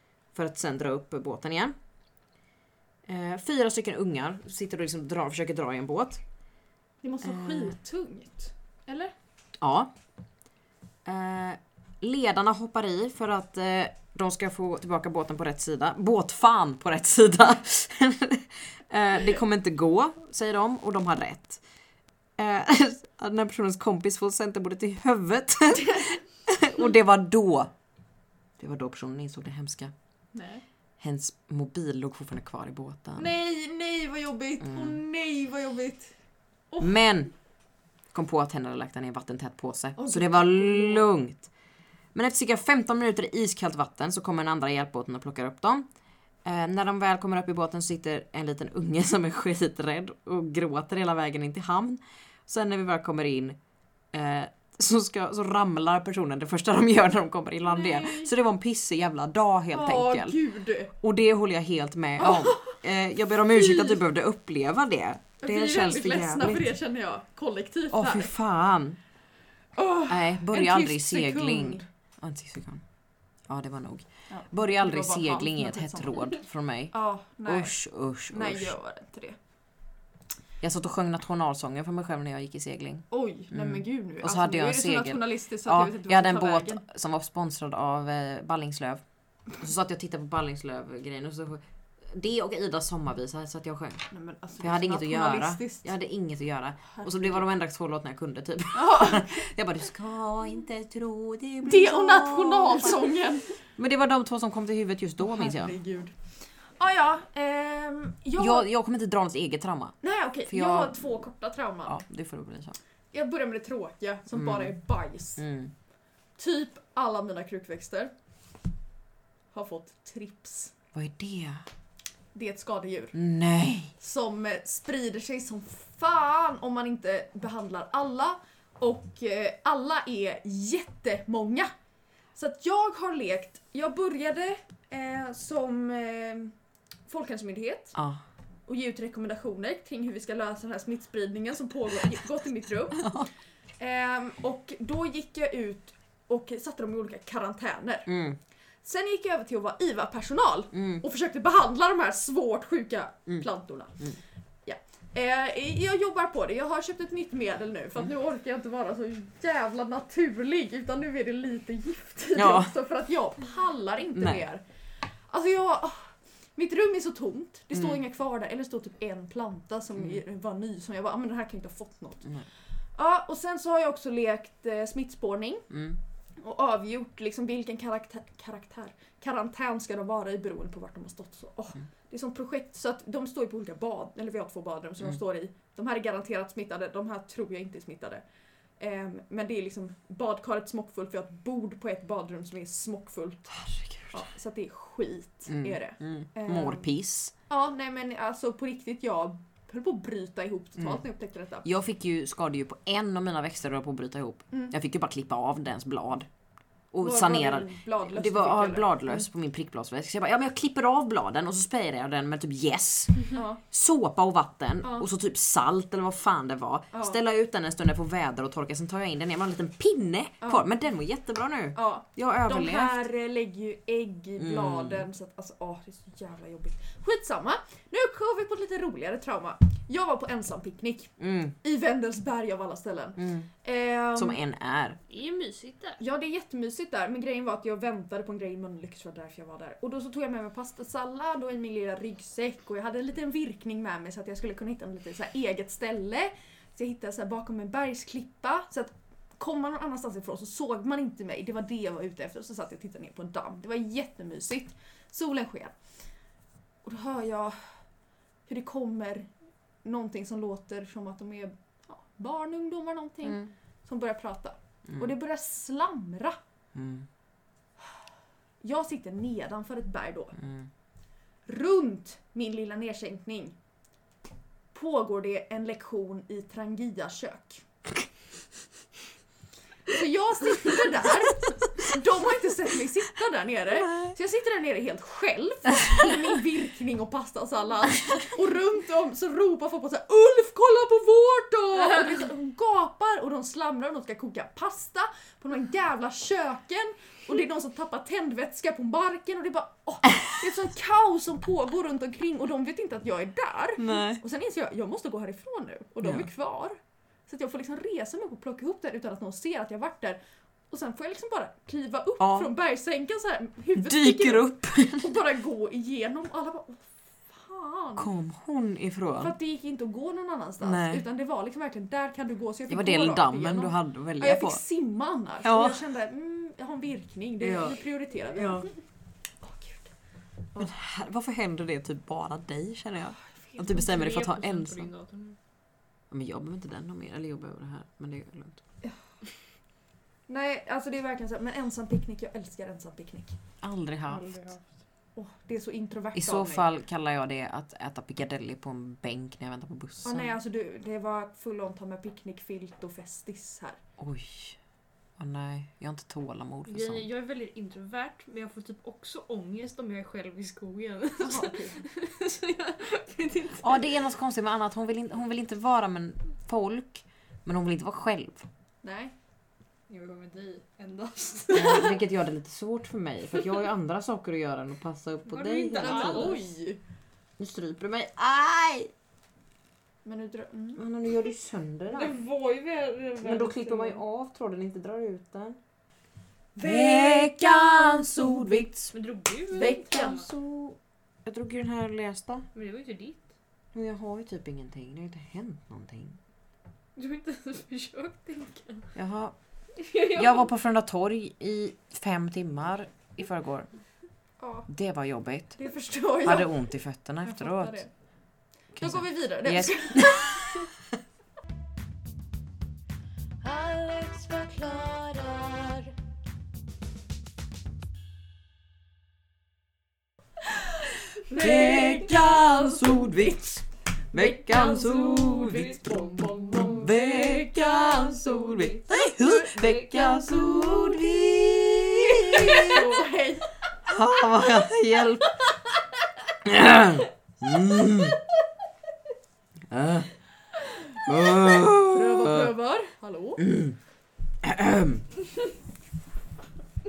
För att sen dra upp båten igen. Eh, Fyra stycken ungar sitter och liksom drar, försöker dra i en båt. Det måste vara Eh. skittungt. Eller? Ja. Eh, ledarna hoppar i för att eh, de ska få tillbaka båten på rätt sida. Båtfan på rätt sida. eh, det kommer inte gå, säger de och de har rätt. Eh, den här personens kompis får centerbordet i huvudet. och det var då. Det var då personen insåg det hemska. Nej. Hens mobil låg fortfarande kvar i båten. Nej, nej vad jobbigt. Åh Mm. nej vad jobbigt. Men kom på att hen hade lagt den i en vattentät påse. Åh, så det var lugnt. Men efter cirka 15 minuter i iskallt vatten så kommer den andra hjälpbåten och plockar upp dem. Eh, när de väl kommer upp i båten så sitter en liten unge som är skiträdd och gråter hela vägen in till hamn. Sen när vi väl kommer in eh, så, ska, så ramlar personen det första de gör när de kommer i land igen. Så det var en pissig jävla dag helt Ja, enkelt. gud. Och det håller jag helt med om. Eh, jag ber om ursäkt att du behövde uppleva det. vi Det är känns väldigt för ledsna jävligt. för det känner jag. Kollektivt Åh fy här. fan. Åh, Nej, en börja tyst aldrig i segling. sekund. Ja, en tyst sekund. Ja, det var nog. Ja. Börja aldrig i Det var bara segling är halvt, ett men hett skitsamma. råd från mig. Ja, nej. Usch, usch, Nej, usch. gör inte det. Jag satt och sjöng nationalsången för mig själv när jag gick i segling. Oj, nej Mm. men gud nu. Alltså, Och så hade jag nu en är det så segel. nationalistiskt så att jag Ja, vet inte jag hade en vart jag ska ta båt vägen. som var sponsrad av eh, Ballingslöv. Och så satt jag och tittade på Ballingslöv-grejen och så sjöng- det och Idas sommarvisa så att jag och sjöng. Nej, men alltså, För jag hade det är inget så att göra. nationalistiskt. Jag hade inget att göra. Och så det var de enda två låtarna jag kunde typ. jag bara du ska inte tro det blir Det och jag." nationalsången! Men det var de två som kom till huvudet just då minns jag. Herregud. Ah, ja, ehm, jag, jag. Jag kommer inte dra något eget trauma. Nej okej, för jag... jag- har två korta trauman. Ja, det får du bli så. Jag börjar med det tråkiga som Mm. bara är bajs. Mm. Typ alla mina krukväxter har fått trips. Vad är det? Det är ett skadedjur Nej! som eh, sprider sig som fan om man inte behandlar alla. Och eh, alla är jättemånga. Så att jag har lekt, jag började eh, som eh, Folkhälsomyndighet Ja. och ge ut rekommendationer kring hur vi ska lösa den här smittspridningen som pågått i mitt rum. Ehm, och då gick jag ut och satte dem i olika karantäner. Mm. Sen gick jag över till att vara IVA-personal Mm. och försökte behandla de här svårt sjuka Mm. plantorna. Mm. Ja. Eh, jag jobbar på det, jag har köpt ett nytt medel nu för att Mm. nu orkar jag inte vara så jävla naturlig utan nu är det lite gift i det Ja. också för att jag pallar inte Nej. mer. Alltså jag... åh, Mitt rum är så tomt, det står Mm. inga kvar där eller det står typ en planta som var ny som jag bara, ah, men den här kan ju inte ha fått något. Nej. Ja, och sen så har jag också lekt eh, smittspårning Mm. och avgjort liksom vilken karaktär, karaktär, karantän ska de vara i beroende på vart de har stått. Så, åh, Mm. Det är som projekt så att de står ju på olika bad, eller vi har två badrum som Mm. de står i. De här är garanterat smittade, de här tror jag inte är smittade. Ehm, men det är liksom badkaret smockfullt, vi har ett bord på ett badrum som är smockfullt. Herregud. Ja, så att det är skit, Mm. är det. Mm. Ehm, Mår piss. Ja, nej men alltså på riktigt jag höll på att bryta ihop totalt Mm. när jag upptäckte detta. Jag fick ju skadedjur på en av mina växter och höll på att bryta ihop. Mm. Jag fick ju bara klippa av dens blad. Och Vad var sanera. det, bladlöss Det du fick, var ja, eller? bladlös på min prickblåsväxt. Så jag bara, ja men jag klipper av bladen och så sprayar jag den med typ yes. Ja. såpa och vatten Ja. och så typ salt eller vad fan det var. Ja. Ställa ut den en stund, den får väder och torka, sen tar jag in den igen. Jag har en liten pinne Ja. kvar. Men den mår jättebra nu. Ja, Jag har De överlevt. här eh, lägger ju ägg i Mm. bladen så att alltså, åh, det är så jävla jobbigt. Skitsamma, nu kommer vi på ett lite roligare trauma. Jag var på ensampicknick Mm, i Vendelsberg av alla ställen. mm. Ehm, Som en är. Det är ju mysigt där. Ja det är jättemysigt där men grejen var att jag väntade på en grej i Mölnlycke så det var därför jag var där. Och då så tog jag med mig pastasallad och en min lilla ryggsäck och jag hade en liten virkning med mig så att jag skulle kunna hitta en lite så här eget ställe. Så jag hittade så här bakom en bergsklippa så att kom man någon annanstans ifrån så såg man inte mig. Det var det jag var ute efter. Så satt jag och tittade ner på en damm. Det var jättemysigt. Solen sken. Och då hör jag hur det kommer någonting som låter som att de är ja, barn, ungdomar någonting Mm. som börjar prata. Mm. Och det börjar slamra. Mm, Jag sitter nedanför ett berg då. mm, Runt min lilla nedsänkning pågår det en lektion i Trangia-kök. Så jag sitter där. De har inte sett mig sitta där nere. Så jag sitter där nere helt själv med min virkning och pastasallad. Och runt om så ropar folk på så här, Ulf kolla på vårt då! Och det, är så- de gapar och de slamrar och de ska koka pasta på de här jävla köken. Och det är någon som tappar tändvätska på marken och det är bara åh, Det är ett sånt kaos som pågår runt omkring och de vet inte att jag är där. Nej. Och sen inser jag jag måste gå härifrån nu och de Ja. är kvar. Så att jag får liksom resa mig upp och plocka ihop den utan att någon ser att jag varit där. Och sen får jag liksom bara kliva upp Ja. från bergsänkan så här, huvudet Dyker upp. och bara gå igenom. Och alla bara Åh, fan. Kom hon För ifrån? att det gick inte att gå någon annanstans. Nej. Utan det var liksom verkligen där kan du gå. Så jag Det fick var gå den rakt dammen igenom. du hade att Ja, välja jag på. fick simma annars. Ja. Och jag kände mm, jag har en virkning. Det Ja. ja. prioriterar vi. Ja. Åh, gud. Här- Varför händer det typ bara dig känner jag? Jag Att du bestämmer dig för att ha 3% på ensam. din dator nu. Ja, Men jag behöver inte den någon mer. Eller jag behöver det här. Men det är lugnt. Nej, alltså det är verkligen så här, men ensam picknick, jag älskar ensam picknick. Aldrig haft. Aldrig haft. Åh, det är så introvert I så av mig. fall kallar jag det att äta piccadilly på en bänk när jag väntar på Ja, nej, bussen. alltså du, det var full on ta med picknickfilt och festis här. Oj. Åh nej, jag har inte tålamod för Grejen är, sånt. Jag är väldigt introvert men jag får typ också ångest om jag är själv i skogen. Jaha, okej. Så jag vet inte. Ja det är något konstigt med Anna, att hon vill, inte, hon vill inte vara med folk, men hon vill inte vara själv. Nej. Jag vill vara med dig endast. Eh, Vilket gör det lite svårt för mig, för att jag har ju andra saker att göra än att passa upp på Var dig du inte hela Men alls? tiden. oj! Nu stryper du mig. Aj! Men nu drar... Mm. Anna nu gör du sönder Det den. var ju väl... Men då klipper man ju av tråden, inte drar ut den. Veckans ordvits. Men drog du? Veckans- Så, jag drog ju den här lästa. Men det var ju inte ditt. Men jag har ju typ ingenting, det har inte hänt någonting. Du har inte ens försökt tänka. Jaha. Jag var på Frölunda torg i fem timmar i förrgår. Ja, Det var jobbigt. det förstår jag. Hade ont i fötterna Jag efteråt. fattar det. Kan Då jag går säga. vi vidare. Det- Yes. Alex förklarar. Veckans ordvits! Veckans ordvits! Bom, bom, bom. Veckans ordvits! Nej, hu! Veckans ordvits! Åh, hej. Ah, vad jag- Hjälp! Mm. Äh. Mm. Prövar, Åh. prövar. Hallå?